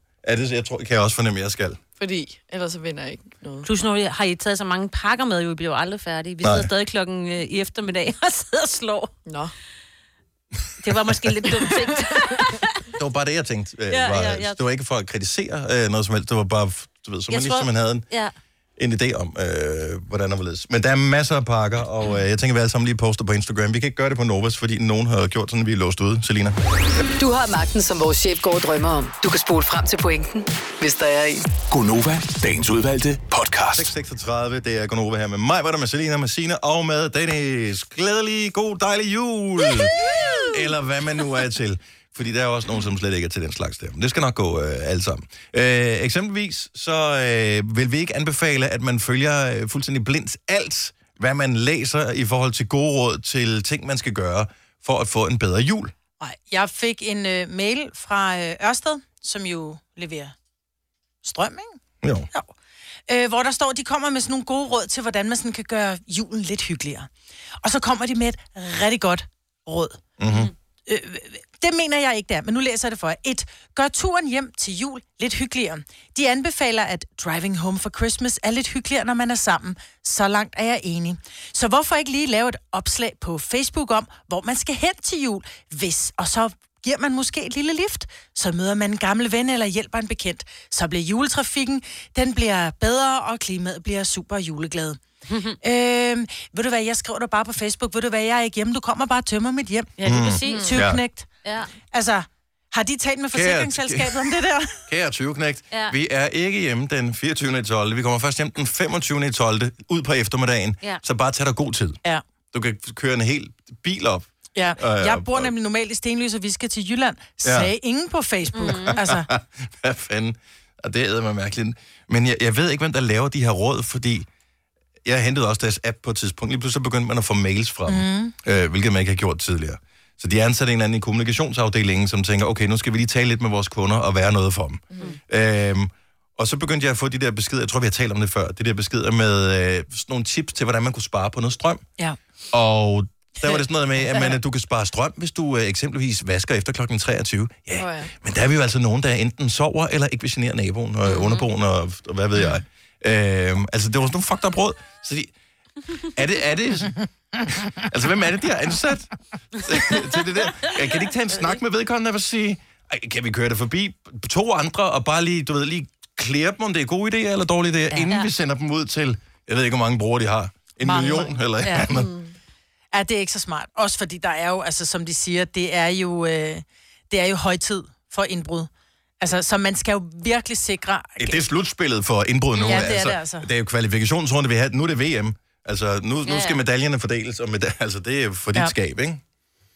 Ja, det jeg tror, kan jeg også fornemme, at jeg skal. fordi ellers så vinder jeg ikke noget. Plus, når I har I taget så mange pakker med, jo, I bliver jo aldrig færdige. Vi Nej. sidder stadig klokken øh, i eftermiddag og sidder og slår. Nå. Det var måske lidt dumt tænkt. Det var bare det, jeg tænkte. Øh, Ja, var, ja, ja. Det var ikke for at kritisere øh, noget som helst. Det var bare, du ved, så man Jeg lige tror- så man havde en, Ja. en idé om, øh, hvordan det var ledes. Men der er masser af pakker, og øh, jeg tænker, at vi alle sammen lige poster på Instagram. Vi kan ikke gøre det på Novas, fordi nogen har gjort sådan, at vi er låst ude. Selina? Du har magten, som vores chef går og drømmer om. Du kan spole frem til pointen, hvis der er en. Gonova, dagens udvalgte podcast. 636, det er Gonova her med mig, hvor er der med Selina, med Sina og med Dennis. Glædelig, god, dejlig jul! Eller hvad man nu er til. Fordi der er også nogen, som slet ikke er til den slags der. Men det skal nok gå øh, alt sammen. Øh, eksempelvis, så øh, vil vi ikke anbefale, at man følger øh, fuldstændig blindt alt, hvad man læser i forhold til gode råd til ting, man skal gøre for at få en bedre jul. Nej, jeg fik en øh, mail fra øh, Ørsted, som jo leverer strøm, ikke? Jo. Jo. Øh, hvor der står, de kommer med sådan nogle gode råd til, hvordan man sådan kan gøre julen lidt hyggeligere. Og så kommer de med et rigtig godt råd. Mhm. Øh, det mener jeg ikke der, men nu læser jeg det for jer. 1. Gør turen hjem til jul lidt hyggeligere. De anbefaler, at driving home for Christmas er lidt hyggeligere, når man er sammen. Så langt er jeg enig. Så hvorfor ikke lige lave et opslag på Facebook om, hvor man skal hen til jul, hvis og så giver man måske et lille lift, så møder man en gammel ven eller hjælper en bekendt. Så bliver juletrafikken, den bliver bedre, og klimaet bliver super juleglad. øhm, ved du hvad, jeg skriver dig bare på Facebook, ved du hvad, jeg er ikke hjemme, du kommer bare og tømmer mit hjem. Ja, det er Mm. præcis. Tyvknægt. Ja. Altså, har de talt med forsikringsselskabet om det der? Kære 20 knægt, ja. Ja. vi er ikke hjemme den 24. i 12. Vi kommer først hjem den 25. i 12. ud på eftermiddagen. Ja. Så bare tag dig god tid. Ja. Du kan køre en hel bil op. Ja, ja, jeg bor og- nemlig normalt i Stenløs, og vi skal til Jylland. Sagde ingen på Facebook. Altså, Mm. Hvad fanden? Og det æder mig mærkeligt. Men jeg, jeg ved ikke, hvem der laver de her råd, fordi jeg hentede også deres app på et tidspunkt. Lige pludselig begyndte man at få mails fra dem, mm. øh, hvilket man ikke har gjort tidligere. Så de ansatte en eller anden i kommunikationsafdelingen, som tænker, okay, nu skal vi lige tale lidt med vores kunder og være noget for dem. Mm. Øhm, og så begyndte jeg at få de der beskeder, jeg tror, vi har talt om det før, de der beskeder med øh, sådan nogle tips til, hvordan man kunne spare på noget strøm. ja. Og der var det sådan noget med, at man, at du kan spare strøm, hvis du øh, eksempelvis vasker efter klokken 23. Ja, Åh oh, ja, ja. men der er vi jo altså nogen, der enten sover, eller ikke vil genere naboen og mm-hmm. underboen, og, og hvad ved jeg. Øhm, altså, det var sådan nogle fucked up råd. Så de, er det, er det, altså, hvem er det, de har ansat til det der? Ja, Kan de ikke tage en snak med vedkommende og bare sige, Ej, kan vi køre det forbi to andre, og bare lige, du ved, lige klære dem, om det er gode idéer eller dårlige idéer, ja. inden vi sender dem ud til, jeg ved ikke, hvor mange brugere de har. En Mange. million eller ja. Ja. Mm. andet. Ja, det er ikke så smart. Også fordi der er jo, altså som de siger, det er jo, øh, det er jo højtid for indbrud. Altså, så man skal jo virkelig sikre... Ja, Det er slutspillet for indbrud nu. Ja, det er det altså. Det er jo kvalifikationsrunde, vi har. Nu er det VM. Altså, nu, nu skal medaljerne fordeles, og meda- altså, det er for dit Ja. skab, ikke?